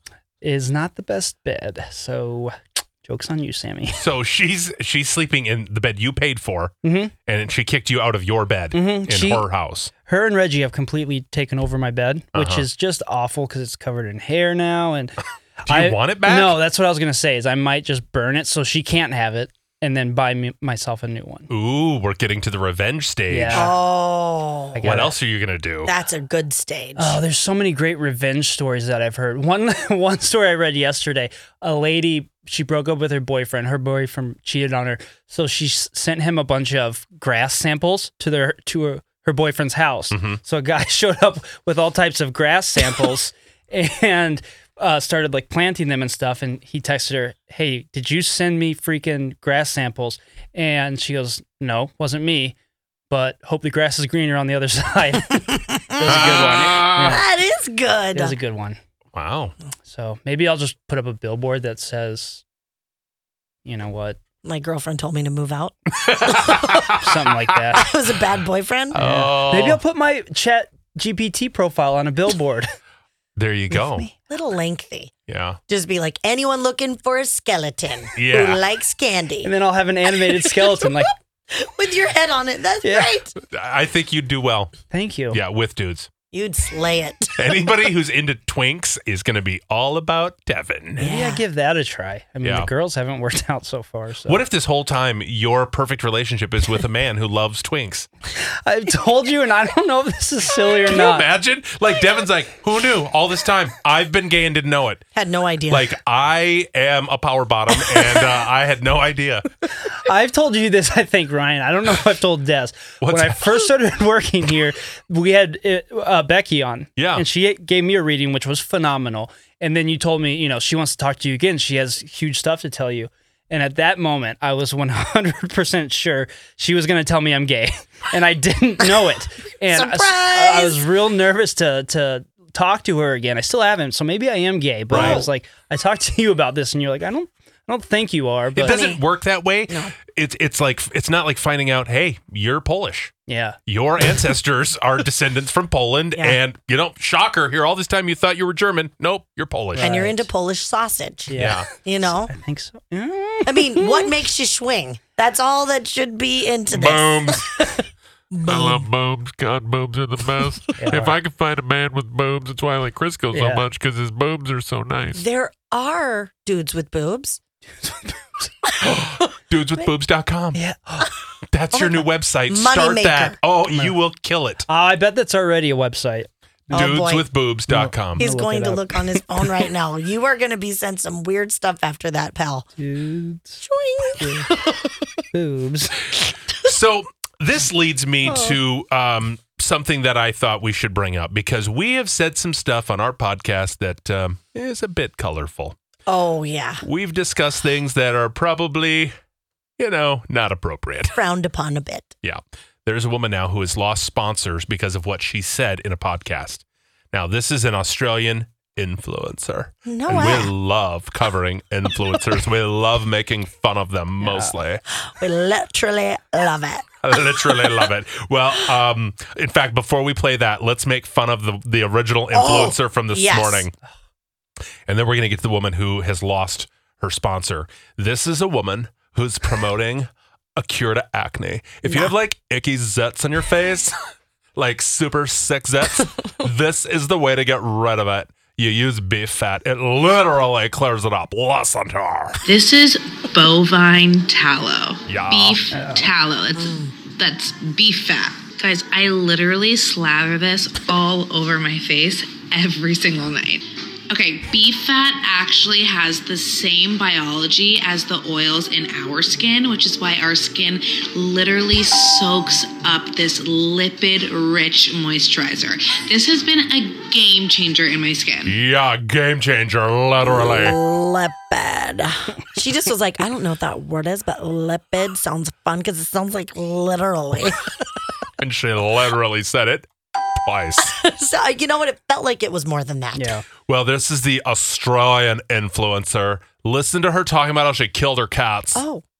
is not the best bed. So jokes on you, Sammy. So she's she's sleeping in the bed you paid for, Mhm. and she kicked you out of your bed Mhm. in She- her house. Her and Reggie have completely taken over my bed, which Uh-huh. is just awful because it's covered in hair now, and Do you want it back? No, that's what I was gonna say. Is I might just burn it so she can't have it, and then buy me, myself a new one. Ooh, we're getting to the revenge stage. Yeah. Oh, I got What it. else are you gonna do? that's a good stage. Oh, there's so many great revenge stories that I've heard. One one story I read yesterday: a lady she broke up with her boyfriend. Her boyfriend cheated on her, so she s- sent him a bunch of grass samples to their to her, her boyfriend's house. So a guy showed up with all types of grass samples. and uh, started like planting them and stuff. And he texted her, "Hey, did you send me freaking grass samples?" And she goes, "No, wasn't me." But hope the grass is greener on the other side. that was a good one. Yeah, That is that good. was a good one. Ah! Wow. So maybe I'll just put up a billboard that says, you know what, My girlfriend told me to move out. something like that. I was a bad boyfriend. Oh. Maybe I'll put my chat GPT profile on a billboard. There you go. Little lengthy. Yeah. Just be like anyone looking for a skeleton Yeah. who likes candy and then I'll have an animated skeleton. Like, with your head on it. That's Yeah. right. I think you'd do well. thank you. Yeah, with dudes. You'd slay it. Anybody who's into twinks is going to be all about Devin. Maybe I give that a try. I mean, Yeah. the girls haven't worked out so far. So What if this whole time your perfect relationship is with a man who loves twinks? I've told you, and I don't know if this is silly or Can you not. imagine? Like Devin's like, who knew? All this time I've been gay and didn't know it. Had no idea. Like I am a power bottom and uh, I had no idea. I've told you this, I think, Ryan. I don't know if I've told Des. when What's I that? first started working here, we had uh, uh, Becky on. Yeah. And she gave me a reading, which was phenomenal. And then you told me, you know, she wants to talk to you again. She has huge stuff to tell you. And at that moment, I was 100% sure she was going to tell me I'm gay. And I didn't know it. And I s- I, Surprise! was real nervous to, to talk to her again. I still haven't. So maybe I am gay. But I Right. was like, I talked to you about this. And you're like, I don't. I don't think you are, It but doesn't work that way. It's it's like it's not like finding out, hey, you're Polish. yeah. Your ancestors are descendants from Poland, Yeah. and you know, shocker, here all this time you thought you were German. Nope, you're Polish. and you're Right. into Polish sausage. Yeah. You know? I think so. Mm. I mean, what makes you swing? That's all that should be into this. Boobs. I love boobs. God, boobs are the best. If I could find a man with boobs, that's why I like Crisco Yeah. so much because his boobs are so nice. There are dudes with boobs. Dudeswithboobs.com. Yeah. Oh That's your new website. Moneymaker. Start that. Oh, you will kill it. I bet that's already a website. Oh, boy. Dudeswithboobs.com. He's look going it to up. look on his phone right now. You are going to be sent some weird stuff after that, pal. Dudes, Boing. boobs. so this leads me Oh. to um, something that I thought we should bring up because we have said some stuff on our podcast that um, is a bit colorful. Oh, yeah. We've discussed things that are probably, you know, not appropriate. Frowned upon a bit. Yeah. There's a woman now who has lost sponsors because of what she said in a podcast. Now, this is an Australian influencer. No and way. we love covering influencers. we love making fun of them mostly. We literally love it. I literally love it. Well, um, in fact, before we play that, let's make fun of the, the original influencer from this yes. morning. And then we're going to get to the woman who has lost her sponsor. This is a woman who's promoting a cure to acne. If you have like icky zets on your face, like super sick zets, this is the way to get rid of it. You use beef fat. It literally clears it up. Listen to her. This is bovine tallow. Yeah. Beef tallow. It's, That's beef fat. Guys, I literally slather this all over my face every single night. Okay, beef fat actually has the same biology as the oils in our skin, which is why our skin literally soaks up this lipid rich moisturizer. This has been a game changer in my skin. Yeah, game changer, literally. Lipid. She just was like, I don't know what that word is, but lipid sounds fun because it sounds like literally. And she literally said it twice. so, you know what? It felt like it was more than that. Yeah. Well, this is the Australian influencer. Listen to her talking about how she killed her cats. Oh,